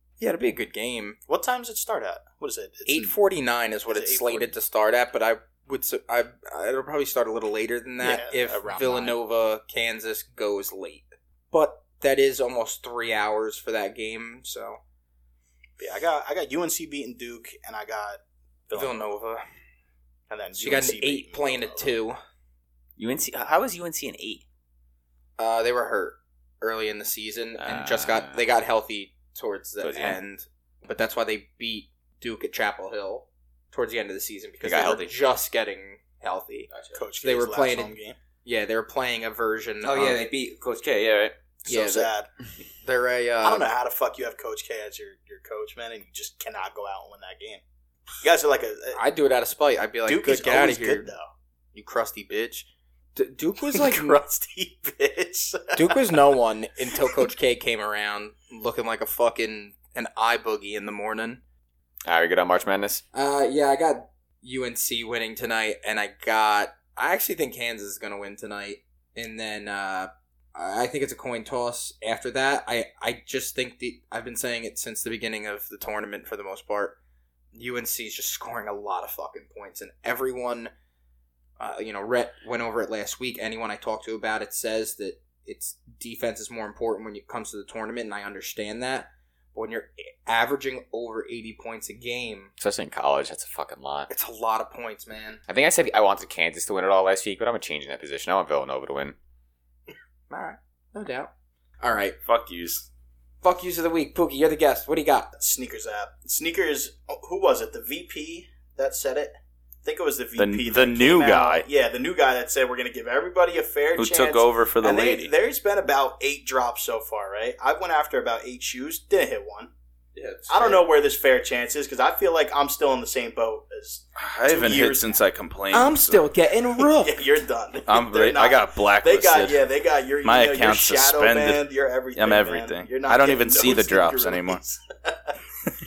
Yeah, it'll be a good game. What time does it start at? What is it? It's Eight forty nine is what Is it it's 8:40? slated to start at, but I would. su- I it'll probably start a little later than that Yeah, if around Villanova Kansas goes late. But that is almost three hours for that game. So Yeah, I got I got UNC beating Duke, and I got Villanova, Villanova, and then she got UNC an eight beating playing a Villanova. two. UNC. How is UNC an eight? Uh, they were hurt early in the season and just Ah. got they got healthy towards the Towards the end. end. But that's why they beat Duke at Chapel Hill towards the end of the season because got they, healthy. were just getting healthy. Coach, They K's were last playing home in- game. Yeah, they were playing a version. Oh yeah, of- they beat Coach K. Yeah, right. So yeah, sad. they're a. Uh, I don't know how the fuck you have Coach K as your, your coach, man, and you just cannot go out and win that game. You guys are like a, a I'd do it out of spite. I'd be like, Duke good, is get out of always here, good though. you crusty bitch. D- Duke was like crusty bitch. Duke was no one until Coach K came around, looking like a fucking an eye boogie in the morning. All right, good on March Madness. Uh, yeah, I got UNC winning tonight, and I got. I actually think Kansas is going to win tonight, and then uh, I I think it's a coin toss. After that, I I just think the I've been saying it since the beginning of the tournament for the most part. UNC is just scoring a lot of fucking points, and everyone, uh, you know, Rhett went over it last week. Anyone I talked to about it says that it's defense is more important when it comes to the tournament, and I understand that. But when you're averaging over eighty points a game, Especially in college, that's a fucking lot. it's a lot of points, man. I think I said I wanted Kansas to win it all last week, but I'm gonna change that position. I want Villanova to win. All right, no doubt. All right, Fuck yous. fuck yous of the week, Pookie. You're the guest. What do you got? Sneakers app. Sneakers. oh, Who was it? The VP that said it. I think it was the VP. The- that the came new out. guy. Yeah, the new guy that said we're going to give everybody a fair Who chance. took over for the And they- lady? there's been about eight drops so far, right? I went after about eight shoes, didn't hit one. Yeah, I don't know where this fair chance is because I feel like I'm still in the same boat as I haven't hit years- since I complained. I'm so- still getting rook. Yeah, you're done. Oh. I'm. They're I not- got They blacklisted. got yeah, they got your My you know, your account's shadow suspended. banned, your everything. I'm man. everything. You're not I don't getting even see no the sneaker drops release. anymore. but